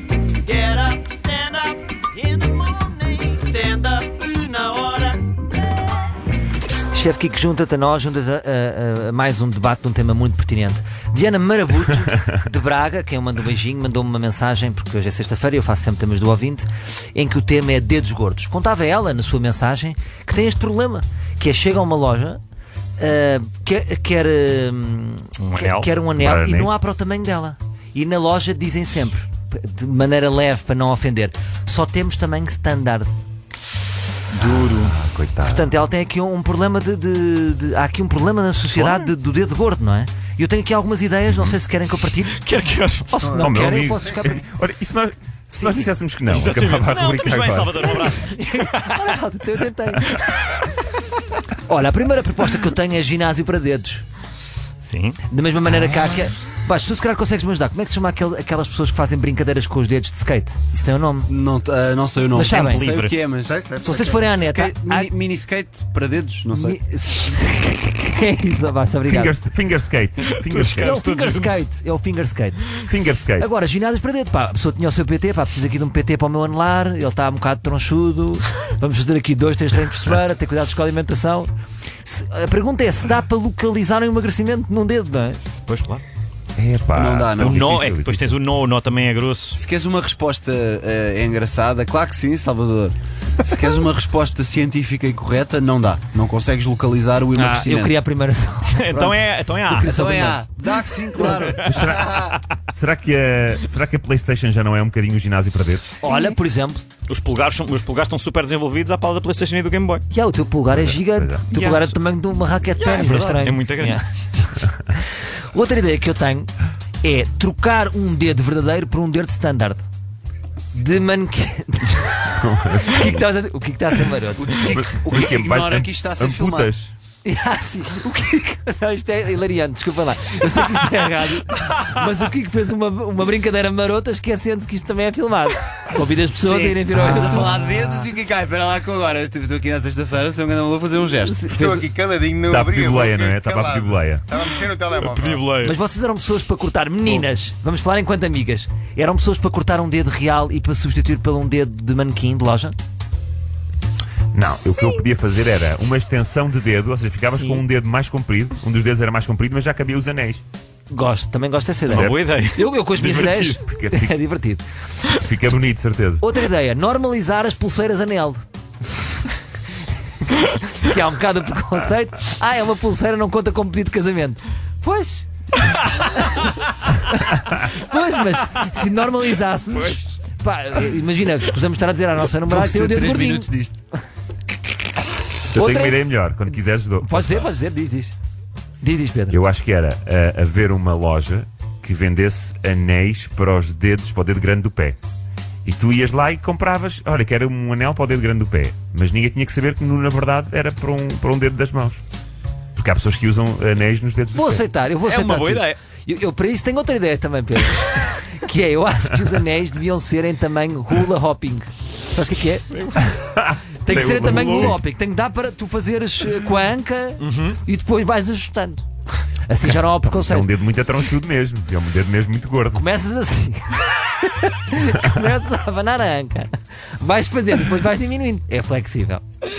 Get up, stand up in the morning. Stand up na hora. Chefe Kiko, junta-te a nós, junta-te a, a- a mais um debate de um tema muito pertinente. Diana Marabuto, de Braga, quem eu mando um beijinho, mandou-me uma mensagem, porque hoje é sexta-feira e eu faço sempre temas do ouvinte, em que o tema é dedos gordos. Contava ela, na sua mensagem, que tem este problema, que é chega a uma loja, ah, quer, quer, hum, Um quer- anel, quer um um anel e anel. não há para o tamanho dela. E na loja dizem sempre, de maneira leve, para não ofender, só temos tamanho standard. Coitado. Portanto, ela tem aqui um, um problema de, de- de- Há aqui um problema na sociedade de- do dedo gordo, não é? E eu tenho aqui algumas ideias, não sei se querem que eu partilhe. Quero que eu. Ou se não meu querem, amigo. eu posso ficar por- Olha, e se nós, se nós disséssemos que não, acabava a Não, rubrica estamos bem, agora. Salvador. Um abraço. Olha, Valdo, então eu tentei. Olha, a primeira proposta que eu tenho é ginásio para dedos. Sim. Da mesma maneira que há. Que... Baixo, tu se calhar consegues me ajudar. Como é que se chama aquele- aquelas pessoas que fazem brincadeiras com os dedos de skate? Isso tem um nome. Não, t- ah, não sei o nome. Mas sabem. sei Livre. o que é, mas. Se vocês forem à net, Skate- há- mini, mini skate para dedos, não sei. Mi- é isso, basta, obrigado. Finger, finger skate. Finger é o skate. finger skate. É o finger skate. Finger skate. Agora, ginásios para dentro, pá, a pessoa tinha o seu PT, pá, precisa aqui de um PT para o meu anelar, ele está um bocado tronchudo, vamos fazer aqui dois, três treinos por semana, ter cuidado com a alimentação. Se- a pergunta é se dá para localizar um emagrecimento num dedo, não é? Pois, claro. É pá. Não dá, não. tão O Nó, difícil, é que depois difícil. tens o nó, o nó também é grosso. Se queres uma resposta ah, engraçada, claro que sim, Salvador. Se queres uma resposta científica e correta, não dá. Não consegues localizar o Ah, emagrecimento. eu queria a primeira só. Então é, então é A. Então é A. Dá que sim, claro. Será que, a, será que a PlayStation já não é um bocadinho o ginásio para dedos? Olha, por exemplo, Os polegares, são- os polegares estão super desenvolvidos à pala da PlayStation e do Game Boy. já, o teu pulgar é gigante, pois é. o teu Yeah. pulgar é do tamanho de uma raquete de Yeah, é ténis, é verdade, estranho. é muito grande. Outra ideia que eu tenho é trocar um dedo verdadeiro por um dedo standard. De manequim. o que é que estás a- o que é que está a ser maroto? O Mas que vais- ignora que isto está a ser filmado. é amputas? Ah, sim. O Kiko. Não, isto é hilariante, desculpa lá. Eu sei que isto é errado, mas o Kiko fez uma, uma brincadeira marota esquecendo-se que isto também é filmado. Convida as pessoas a irem vir ao Estamos Ah. a falar de dedos e o que cai? Espera lá que eu agora estive- estou aqui na sexta-feira, se eu não vou fazer um gesto. Estou aqui caladinho no Está a abrigo, pediboleia, não é? aqui Está para a calado. pediboleia. Estava a mexer no telemóvel. Mas vocês eram pessoas para cortar, meninas, vamos falar enquanto amigas, eram pessoas para cortar um dedo real e para substituir por um dedo de manequim de loja? Não, o que eu podia fazer era uma extensão de dedo, ou seja, ficavas Sim. com um dedo mais comprido, um dos dedos era mais comprido, mas já cabia os anéis. Gosto, também gosto dessa Uma ideia. boa ideia. Eu, eu com as minhas ideias. Porque É fica, divertido. fica bonito, certeza. Outra ideia, normalizar as pulseiras anel. que há um bocado de preconceito. Ah, é uma pulseira, não conta como pedido de casamento. Pois. pois, mas se normalizássemos. Pá, imagina, escusamos estar a dizer à nossa namorada que tem o dedo três gordinho. minutos disto. Eu tenho Outra- uma ideia melhor, quando quiseres dou. Podes dizer, podes dizer, diz, diz. Diz, diz, Pedro. Eu acho que era ah, haver uma loja que vendesse anéis para os dedos, para o dedo grande do pé. E tu ias lá e compravas, olha, que era um anel para o dedo grande do pé. Mas ninguém tinha que saber que, no- na verdade, era para um, para um dedo das mãos. Porque há pessoas que usam anéis nos dedos Vou dos pés. aceitar, eu vou É aceitar. uma boa tudo. ideia. Eu, eu para isso tenho outra ideia também, Pedro. que é, eu acho que os anéis deviam ser em tamanho hula hopping. Sabes o que é que é? Tem que Tem ser em hula tamanho hoop. hula hopping. Uhum. Tem que dar para tu fazeres eh, com a anca e depois vais ajustando. Assim já não há É um preconceito. dedo muito atronchudo mesmo. É um dedo mesmo muito gordo. Começas assim. Começas a abanar a anca. Vais fazendo, depois vais diminuindo. É flexível.